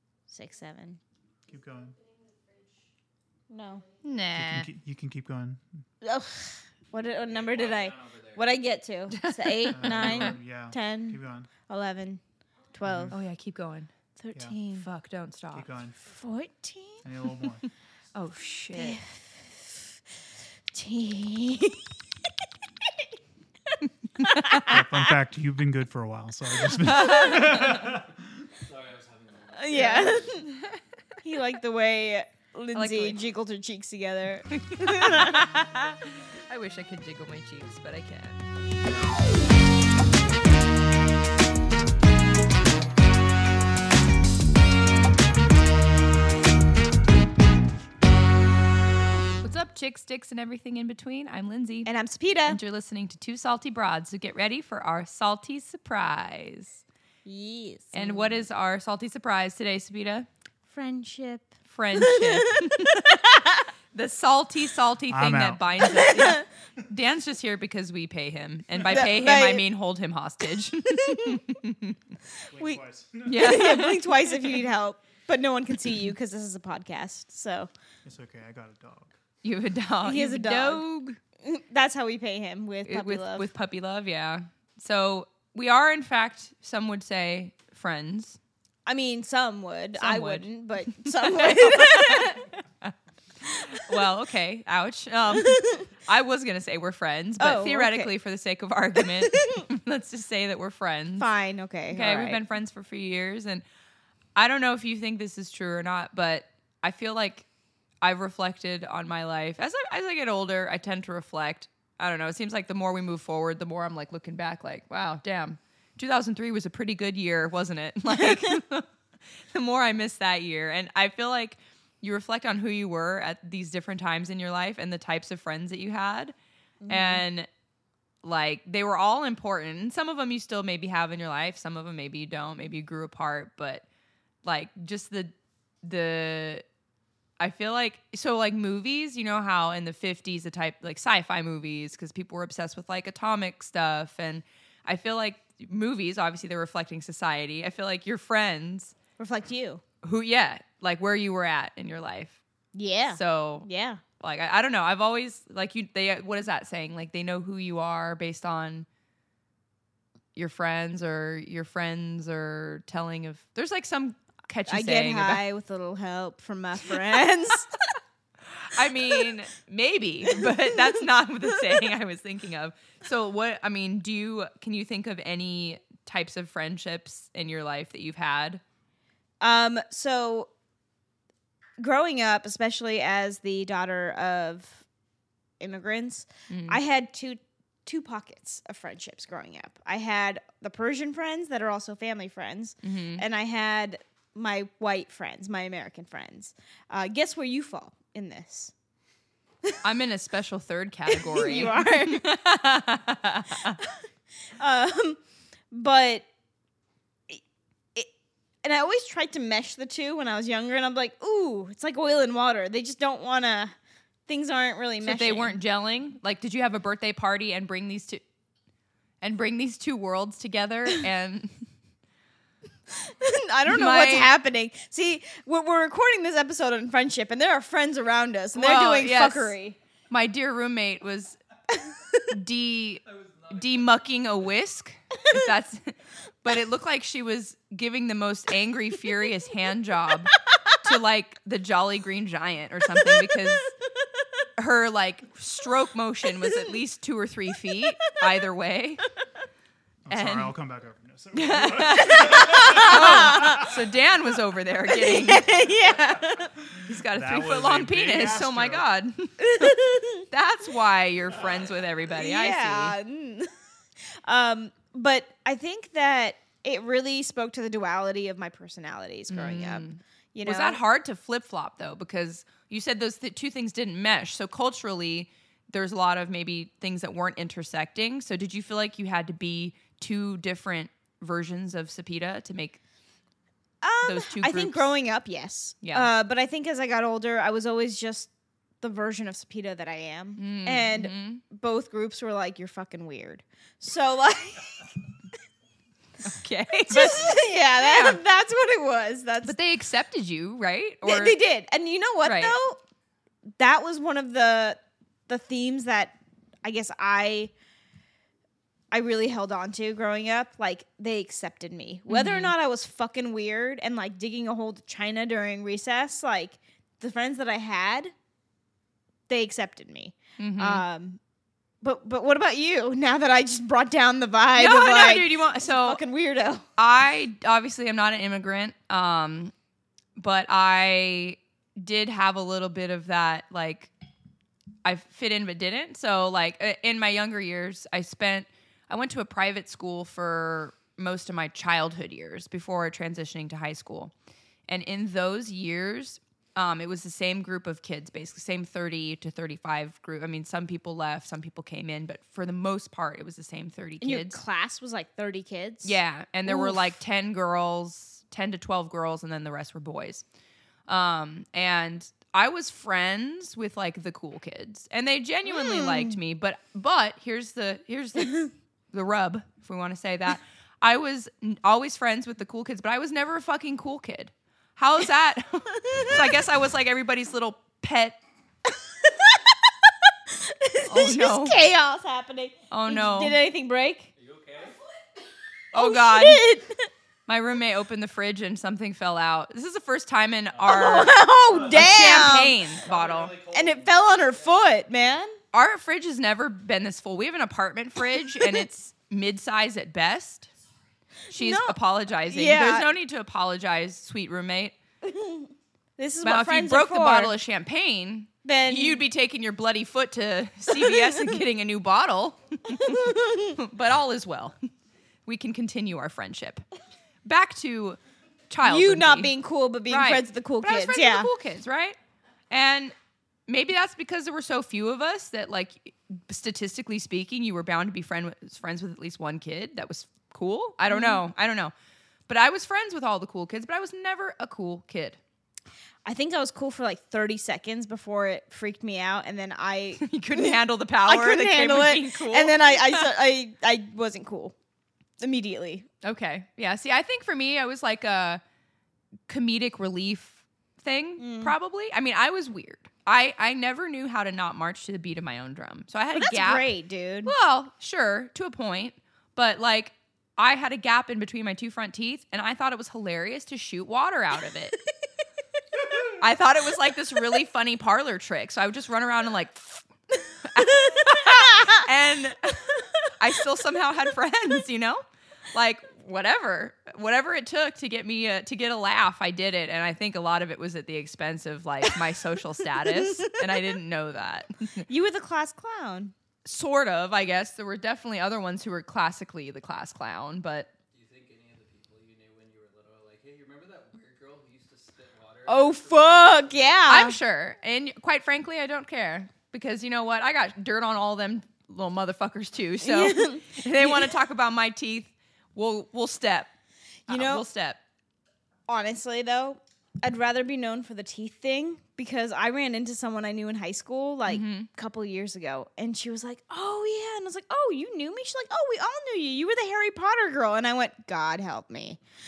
six, seven. Keep going. No. You, Nah. can keep, you can keep going. Ugh. What, did, what number did I? What I get to? It's eight, Uh, nine, Yeah. Keep ten, going. eleven, twelve, Oh yeah, keep going. thirteen, Fuck, don't stop. Keep going. fourteen, I need a little more. Oh shit. fifteen. Yeah, fun fact: You've been good for a while, so I just been Sorry, I was having a Uh, moment. Yeah. he liked the way Lindsay way- jiggled her cheeks together. I wish I could jiggle my cheeks, but I can't. What's up, chicks, dicks, and everything in between? I'm Lindsay. and I'm Sapita. and uh, you're listening to Two Salty Broads, so get ready for our salty surprise. Yes. And what is our salty surprise today, Sabita? friendship. friendship. the salty, salty I'm thing that out. binds us. Yeah. Dan's just here because we pay him. And by That- pay him, by- I mean hold him hostage. We- yeah. yeah, blink twice if you need help, but no one can see you because this is a podcast. So it's okay. I got a dog. You have a dog. He You has have a dog. that's how we pay him with It- puppy with, love. with puppy love, yeah. So we are, in fact, some would say, friends. I mean, some would. Some I would. wouldn't, but some would. Well, okay, ouch. Um, I was going to say we're friends, but Oh, okay. theoretically, for the sake of argument, let's just say that we're friends. Fine. Okay. Okay, all we've been right. friends for a few years, and I don't know if you think this is true or not, but I feel like I've reflected on my life as I, as I get older. I tend to reflect. I don't know. It seems like the more we move forward, the more I'm like looking back, like, wow, damn, 2003 was a pretty good year, wasn't it? Like, the more I miss that year, and I feel like you reflect on who you were at these different times in your life and the types of friends that you had, and like they were all important and some of them you still maybe have in your life some of them maybe you don't maybe you grew apart but like just the the i feel like so like movies you know how in the 50s the type like sci-fi movies because people were obsessed with like atomic stuff and i feel like movies obviously they're reflecting society i feel like your friends reflect you. who yeah like where you were at in your life Yeah. so yeah. like I, I don't know i've always like you they what is that saying like they know who you are based on your friends or your friends or telling of there's like some catchy I get saying about high with a little help from my friends. i mean maybe but that's not the saying i was thinking of so what i mean do you can you think of any types of friendships in your life that you've had Um, so growing up, especially as the daughter of immigrants, Mm-hmm. I had two two pockets of friendships growing up. I had the Persian friends that are also family friends, Mm-hmm. and I had my white friends, my American friends. Uh, guess where you fall in this? i'm in a special third category You are. um, but it- it- and I always tried to mesh the two when I was younger, and I'm like, ooh, it's like oil and water. They just don't want to. Things aren't really So meshing. they weren't gelling. Like, did you have a birthday party and bring these two and bring these two worlds together? And I don't know what's My- happening. See, we're, we're recording this episode on friendship, and there are friends around us, and they're Well, doing yes. fuckery. my dear roommate was de demucking a whisk. If that's, but it looked like she was giving the most angry, furious hand job to like the Jolly Green Giant or something because her like stroke motion was at least two or three feet either way. I'm And- sorry. I'll come back over. No, sorry. So Dan was over there getting. yeah. He's got a That three was foot a long big penis. ass Oh my joke. god. That's why you're friends with everybody. I see. yeah. mm. um, but I think that it really spoke to the duality of my personalities growing up. You know, Mm. Was that hard to flip flop though? Because you said those th- two things didn't mesh. So culturally, there's a lot of maybe things that weren't intersecting. So did you feel like you had to be two different versions of Sapita to make? Um, those two I think groups? growing up, yes. Yeah. Uh, but I think as I got older, I was always just the version of Sapita that I am, Mm, and mm-hmm. both groups were like, "You're fucking weird." So like, Okay. yeah, that, that's what it was. That's but they accepted you, right? They, they did. And you know what Right. though? That was one of the the themes that I guess I I really held on to growing up. Like they accepted me. Whether Mm-hmm. or not I was fucking weird and like digging a hole to China during recess, like the friends that I had, they accepted me. Mhm. Um but but what about you? Now that I just brought down the vibe no, of no, like dude. You want so fucking weirdo. I obviously am not an immigrant, um, but I did have a little bit of that like I fit in but didn't. So like uh, in my younger years, I spent I went to a private school for most of my childhood years before transitioning to high school, and in those years. Um, it was the same group of kids, basically same thirty to thirty-five group. I mean, some people left, some people came in, but for the most part, it was the same thirty And your kids. class was like 30 kids. Yeah, and there were Oof. like 10 girls, 10 to 12 girls and then the rest were boys. Um and I was friends with like the cool kids and they genuinely liked Mm. me, but but here's the here's the the rub if we want to say that. I was n- always friends with the cool kids, but I was never a fucking cool kid. How's that? so I guess I was like everybody's little pet. oh It's no. just chaos happening. Oh You- no. Did anything break? Are you okay? Oh god. Shit. My roommate opened the fridge and something fell out. This is the first time in our Oh damn! champagne bottle. Really cold? And it fell on her foot, man. Our fridge has never been this full. We have an apartment fridge and it's mid-size at best. She's No. apologizing. Yeah. There's no need to apologize, sweet roommate. This is Now, what if friends you broke are the for. bottle of champagne, then you'd be taking your bloody foot to CVS and getting a new bottle. but all is well. We can continue our friendship. Back to child. you not Lindsay. being cool, but being Right. friends with the cool But I kids. was friends with yeah. the cool kids, right? And maybe that's because there were so few of us that, like, statistically speaking, you were bound to be friend with, friends with at least one kid that was cool. I Mm-hmm. don't know. I don't know. But I was friends with all the cool kids, but I was never a cool kid. I think I was cool for like 30 seconds before it freaked me out, and then I You couldn't handle the power. I couldn't that came handle with it, being cool. and then I I, so- I I wasn't cool immediately. Okay. Yeah. See, I think for me, I was like a comedic relief thing, Mm. probably. I mean, I was weird. I, I never knew how to not march to the beat of my own drum. So I had But a that's gap. great, dude. Well, sure, to a point. But like, I had a gap in between my two front teeth, and I thought it was hilarious to shoot water out of it. I thought it was like this really funny parlor trick. So I would just run around and like, and I still somehow had friends, you know? Like whatever, whatever it took to get me a, to get a laugh, I did it, and I think a lot of it was at the expense of like my social status, and I didn't know that. you were the class clown. sort of, I guess. There were definitely other ones who were classically the class clown, but Do you think any of the people you knew when you were little are like, hey, you remember that weird girl who used to spit water? Oh fuck yeah! I'm sure. And quite frankly, I don't care because you know what? I got dirt on all them little motherfuckers too. So if they want to talk about my teeth, we'll we'll step. You Uh, know- we'll step. honestly though i'd rather be known for the teeth thing because i ran into someone i knew in high school like Mm-hmm. a couple years ago and she was like oh yeah and i was like oh you knew me she's like oh we all knew you you were the harry potter girl and i went god help me